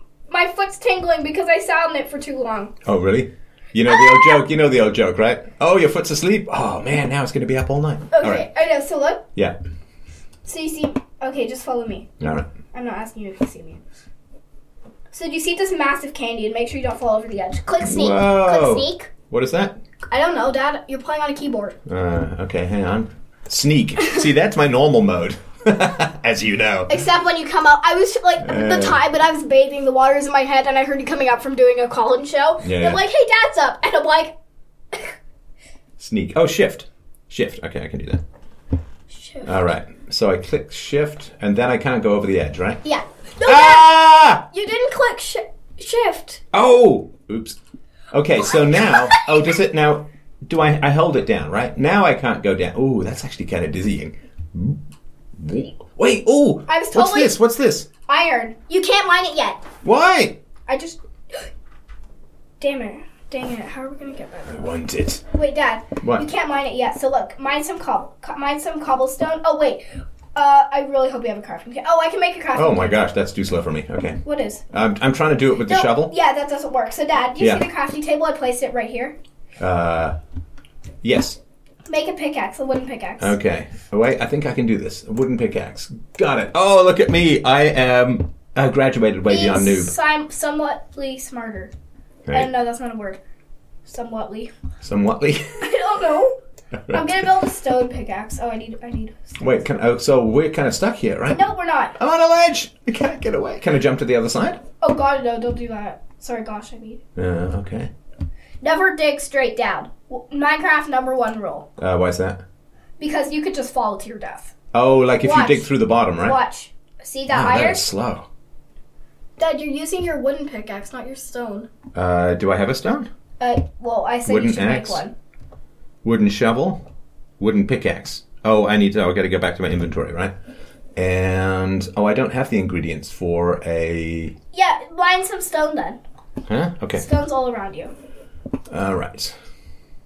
My foot's tingling because I sat on it for too long. Oh, really? You know the old Ah! joke. You know the old joke, right? Oh, your foot's asleep. Oh man, now it's going to be up all night. Okay, All right. I know. So look. Yeah. So you see. Okay, just follow me. All right. I'm not asking you if you see me. So do you see this massive candy and make sure you don't fall over the edge. Click sneak. Whoa. Click sneak. What is that? I don't know, Dad. You're playing on a keyboard. Uh, okay, hang on. Sneak. See, that's my normal mode, as you know. Except when you come up, I was like the Uh. time when I was bathing, the waters in my head, and I heard you coming up from doing a call-in show. Yeah, And yeah. I'm like, "Hey, Dad's up," and I'm like, Sneak. Oh, shift. Shift. Okay, I can do that. Shift. All right. So I click shift, and then I can't go over the edge, right? "Yeah, no, Dad, Ah! you didn't click sh- shift." Oh! Oops. Okay, so now, oh, does it now? Do I? I hold it down, right? Now I can't go down. Ooh, that's actually kind of dizzying. Wait. Ooh. I was What's totally- this? What's this? Iron. You can't mine it yet. Why? I just. Damn it. Dang it. How are we gonna get back? I want it. Wait, Dad. What? You can't mine it yet. So look, mine some cobble, co- mine some cobblestone. Oh wait. Uh, I really hope you have a crafting kit. Oh, I can make a crafting. Oh my kit. gosh, that's too slow for me. Okay. What is? I'm, I'm trying to do it with the No, shovel. Yeah, that doesn't work. So, Dad, you Yeah. see the crafting table? I placed it right here. Uh, yes. Make a pickaxe, a wooden pickaxe. Okay. Wait, I think I can do this. A wooden pickaxe. Got it. Oh, look at me. I am I graduated way Be beyond noob. Sim- somewhatly smarter. I Right? no, that's not a word. Somewhatly. Somewhatly. I don't know. I'm gonna build a stone pickaxe. Oh, I need. I need. Wait, can, oh, so we're kind of stuck here, right? No, we're not. I'm on a ledge. I can't get away. Can I jump to the other side? Oh God, no! Don't do that. Sorry, gosh, I need. Uh, okay. Never dig straight down. W- Minecraft number one rule. Uh, why is that? Because you could just fall to your death. Oh, like if Watch. you dig through the bottom, right? Watch. See that Wow, that iron? is slow. Dad, you're using your wooden pickaxe, not your stone. Uh, do I have a stone? Uh, well, I said Wooden you should axe? make one. Wooden shovel, wooden pickaxe. Oh, I need to. Oh, I got to go back to my inventory, right? And oh, I don't have the ingredients for a. Yeah, mine some stone then. Huh? Okay. Stones all around you. All right.